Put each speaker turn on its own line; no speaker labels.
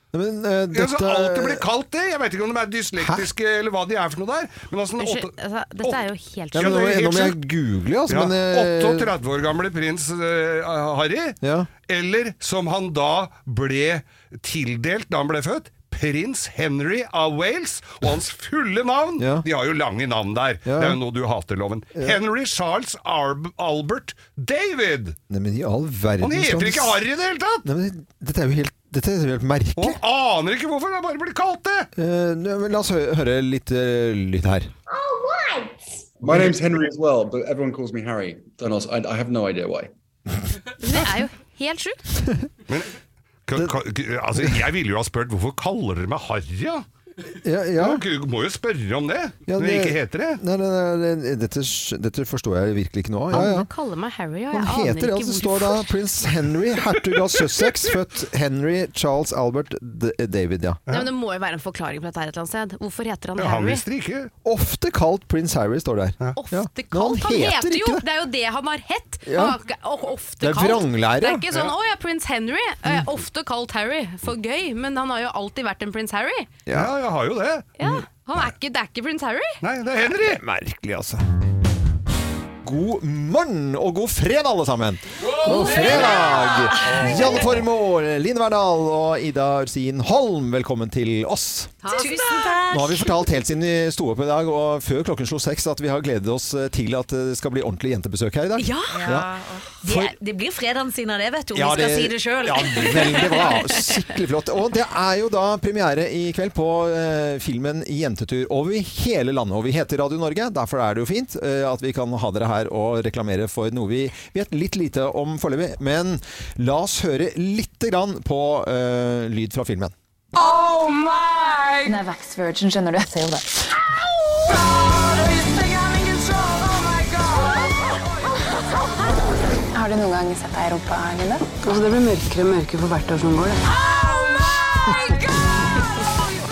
Nei, Men eh,
Jeg har
dette
alltid blitt kalt det. Jeg veit ikke om de er dyslektiske eller hva de er for noe der. Men altså, den
Unnskyld,
åtte-
altså, dette er jo helt
ja, men
Ja,
nå,
det er helt
nå må jeg google, altså.
ja,
men, eh,
38 år gamle prins eh, Harry,
Ja.
eller som han da ble tildelt da han ble født, prins Henry av Wales, og hans fulle navn
Ja.
De har jo lange navn der.
Ja.
Det er jo noe du hater, loven. Henry Charles Arb Albert David!
Nei, men i all verden
Han
skal
heter
han-
ikke Harry i det hele tatt!
Nei, men dette er jo helt, dette er jo helt merkelig.
Og han aner ikke hvorfor, han har bare blitt kalt det!
Eh, nå, men la oss hø høre litt eh, lyd her.
My name's Henry as well, but everyone calls me Harry. Don't ask, I, I have no idea why.
Det er jo helt sjukt.
Ka- ka- Altså, jeg ville jo ha spurt hvorfor kaller dere meg Harry, da?
Ja, ja.
Du må jo spørre om det,
Ja,
når jeg ikke heter det.
Nei, nei, nei, nei, dette, sk- dette forstår jeg virkelig ikke noe av. Ja, ja.
Alle kaller meg Harry, og jeg
Han
aner
heter det,
ikke
altså står
hvorfor.
da prins Henry, hertug av Sussex, født Henry Charles Albert D eh, David, ja.
Nei, men det må jo være en forklaring på dette her et eller annet sted. Hvorfor heter han
Ja, han
Harry?
visste det ikke.
Ofte kalt prins Harry, står det her. Ja.
Ofte
Men
kalt. Han heter, jo
ikke
det. er jo det han har hett!
Ja.
Han har ikke- og ofte
Det er
kalt.
vranglære.
Det er ikke sånn 'Å ja, prins Henry'.
Mm.
Jeg er ofte kalt Harry. For gøy. Men han har jo alltid vært en prins Harry.
Ja, jeg har jo det.
Mm.
Ja. Han er ikke, det er ikke prins Harry.
Nei, det er Henry.
Merkelig, altså. God morgen og god fred, alle sammen! God fredag! Janne Formoe, Line Verdal og Ida Ørsin Holm, velkommen til oss.
Tusen takk!
Nå har vi fortalt helt siden vi sto opp i dag og før klokken slo seks at vi har gledet oss eh, til at det skal bli ordentlig jentebesøk her i dag.
Ja.
Ja.
Det, det blir fredagen sin av det, vet du. Om
Ja,
vi skal si det sjøl.
Ja, veldig bra. Skikkelig flott. Og det er jo da premiere i kveld på eh, filmen 'Jentetur' over hele landet. Og vi heter Radio Norge, derfor er det jo fint eh, at vi kan ha dere her og reklamere for noe vi vet litt lite om foreløpig. Men la oss høre lite grann på eh, lyd fra filmen.
Hun er Vax Virgin, skjønner du. Jeg ser jo det. Har du noen gang sett deg i rumpa, Line?
Altså, det blir mørkere og mørkere for hvert år som går. Det.